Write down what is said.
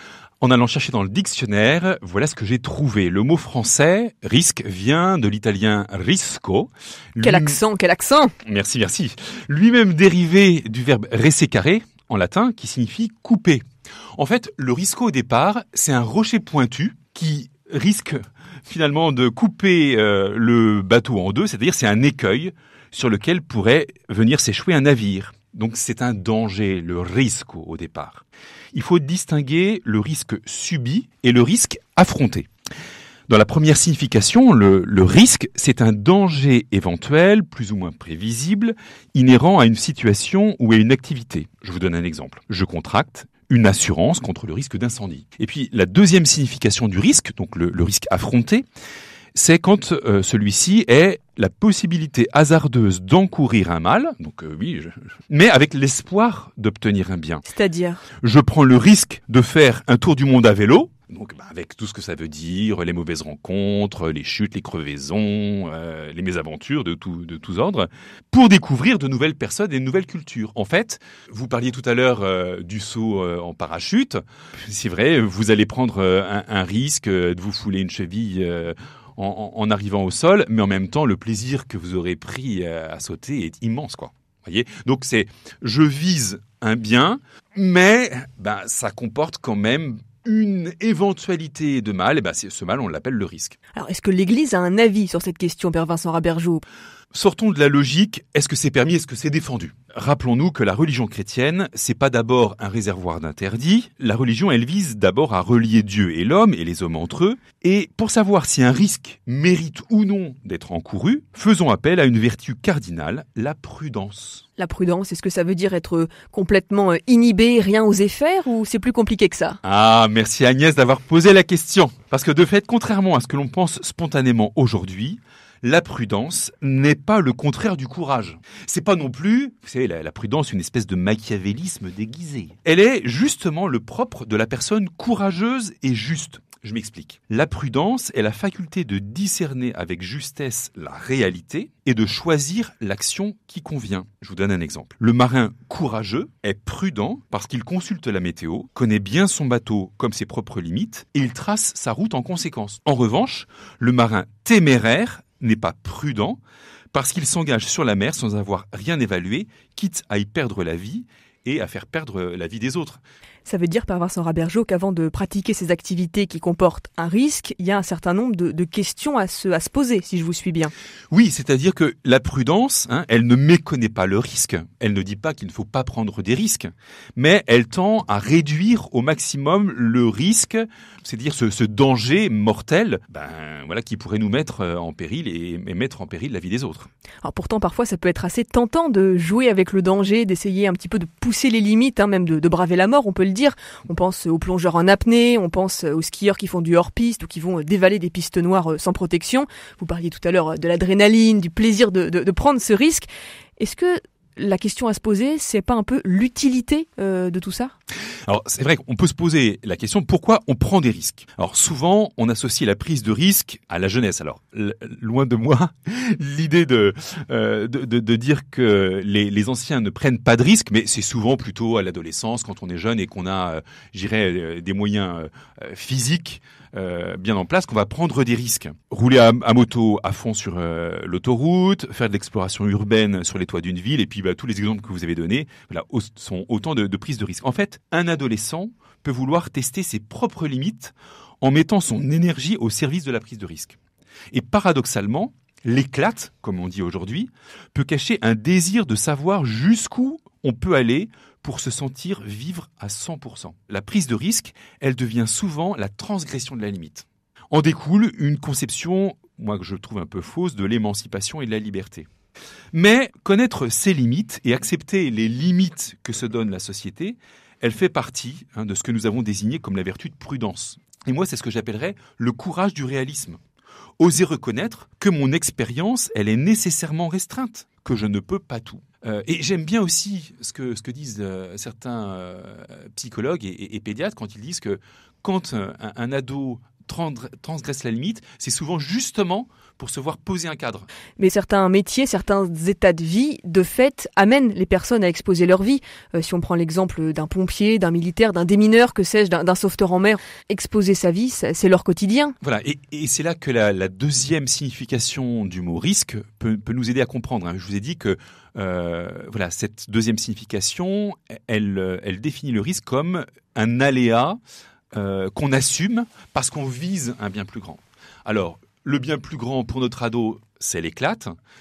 En allant chercher dans le dictionnaire, voilà ce que j'ai trouvé. Le mot français risque vient de l'italien risco. Quel accent, quel accent Merci, merci. Lui-même dérivé du verbe rececare en latin qui signifie couper. En fait, le risco au départ, c'est un rocher pointu qui risque finalement de couper euh, le bateau en deux, c'est-à-dire c'est un écueil sur lequel pourrait venir s'échouer un navire. Donc c'est un danger, le risque au départ. Il faut distinguer le risque subi et le risque affronté. Dans la première signification, le, risque, c'est un danger éventuel, plus ou moins prévisible, inhérent à une situation ou à une activité. Je vous donne un exemple. Je contracte une assurance contre le risque d'incendie. Et puis la deuxième signification du risque, donc le risque affronté, c'est quand euh, celui-ci est la possibilité hasardeuse d'encourir un mal, donc euh, oui, mais avec l'espoir d'obtenir un bien. C'est-à-dire? Je prends le risque de faire un tour du monde à vélo, donc bah, avec tout ce que ça veut dire, les mauvaises rencontres, les chutes, les crevaisons, euh, les mésaventures de, tout, de tous ordres, pour découvrir de nouvelles personnes et de nouvelles cultures. En fait, vous parliez tout à l'heure du saut en parachute. C'est vrai, vous allez prendre un, risque de vous fouler une cheville en, arrivant au sol, mais en même temps, le plaisir que vous aurez pris à, sauter est immense, quoi. Voyez? Donc c'est, je vise un bien, mais ben, ça comporte quand même une éventualité de mal, et ben, ce mal, on l'appelle le risque. Alors, est-ce que l'Église a un avis sur cette question, Père Vincent Rabergeau Sortons de la logique, est-ce que c'est permis, est-ce que c'est défendu? Rappelons-nous que la religion chrétienne, c'est pas d'abord un réservoir d'interdits. La religion, elle vise d'abord à relier Dieu et l'homme et les hommes entre eux. Et pour savoir si un risque mérite ou non d'être encouru, faisons appel à une vertu cardinale, la prudence. La prudence, est-ce que ça veut dire être complètement euh, inhibé, rien oser faire, ou c'est plus compliqué que ça? Ah, merci Agnès d'avoir posé la question. Parce que de fait, contrairement à ce que l'on pense spontanément aujourd'hui, la prudence n'est pas le contraire du courage. C'est pas non plus, vous savez, la, prudence, une espèce de machiavélisme déguisé. Elle est justement le propre de la personne courageuse et juste. Je m'explique. La prudence est la faculté de discerner avec justesse la réalité et de choisir l'action qui convient. Je vous donne un exemple. Le marin courageux est prudent parce qu'il consulte la météo, connaît bien son bateau comme ses propres limites et il trace sa route en conséquence. En revanche, le marin téméraire n'est pas prudent parce qu'il s'engage sur la mer sans avoir rien évalué, quitte à y perdre la vie et à faire perdre la vie des autres. Ça veut dire, par Vincent Rabergeau, qu'avant de pratiquer ces activités qui comportent un risque, il y a un certain nombre de, questions à se, à se, poser, si je vous suis bien. Oui, c'est-à-dire que la prudence, hein, elle ne méconnaît pas le risque. Elle ne dit pas qu'il ne faut pas prendre des risques, mais elle tend à réduire au maximum le risque, c'est-à-dire ce, danger mortel, ben voilà, qui pourrait nous mettre euh, en péril et, mettre en péril la vie des autres. Alors pourtant, parfois, ça peut être assez tentant de jouer avec le danger, d'essayer un petit peu de pousser les limites, hein, même de, braver la mort, on peut le dire. On pense aux plongeurs en apnée, on pense aux skieurs qui font du hors-piste ou qui vont dévaler des pistes noires euh, sans protection. Vous parliez tout à l'heure euh, de l'adrénaline, du plaisir de, prendre ce risque. Est-ce que la question à se poser, c'est pas un peu l'utilité euh, de tout ça? Alors c'est vrai qu'on peut se poser la question pourquoi on prend des risques? Alors souvent on associe la prise de risque à la jeunesse. Alors loin de moi l'idée de, euh, de, de, dire que les, les, anciens ne prennent pas de risques, mais c'est souvent plutôt à l'adolescence quand on est jeune et qu'on a, euh, j'irais, des moyens physiques euh, bien en place qu'on va prendre des risques. Rouler à, moto à fond sur euh, l'autoroute, faire de l'exploration urbaine sur les toits d'une ville, et puis bah, tous les exemples que vous avez donnés voilà, sont autant de, de prises de risques. En fait, un adolescent peut vouloir tester ses propres limites en mettant son énergie au service de la prise de risque. Et paradoxalement, l'éclate, comme on dit aujourd'hui, peut cacher un désir de savoir jusqu'où on peut aller pour se sentir vivre à 100%. La prise de risque, elle devient souvent la transgression de la limite. En découle une conception, moi que je trouve un peu fausse, de l'émancipation et de la liberté. Mais connaître ses limites et accepter les limites que se donne la société, elle fait partie hein, de ce que nous avons désigné comme la vertu de prudence. Et moi, c'est ce que j'appellerais le courage du réalisme. Oser reconnaître que mon expérience, elle est nécessairement restreinte, que je ne peux pas tout. Euh, et j'aime bien aussi ce que, disent euh, certains euh, psychologues et, pédiatres quand ils disent que quand un, un ado transgresse la limite, c'est souvent justement pour se voir poser un cadre. Mais certains métiers, certains états de vie, de fait, amènent les personnes à exposer leur vie. Euh, si on prend l'exemple d'un pompier, d'un militaire, d'un démineur, que sais-je, d'un sauveteur en mer, exposer sa vie, c'est leur quotidien. Voilà, et, c'est là que la, deuxième signification du mot risque peut, nous aider à comprendre. Hein. Je vous ai dit que euh, voilà, cette deuxième signification, elle, elle définit le risque comme un aléa euh, qu'on assume parce qu'on vise un bien plus grand. Alors, le bien plus grand pour notre ado, c'est l'éclate.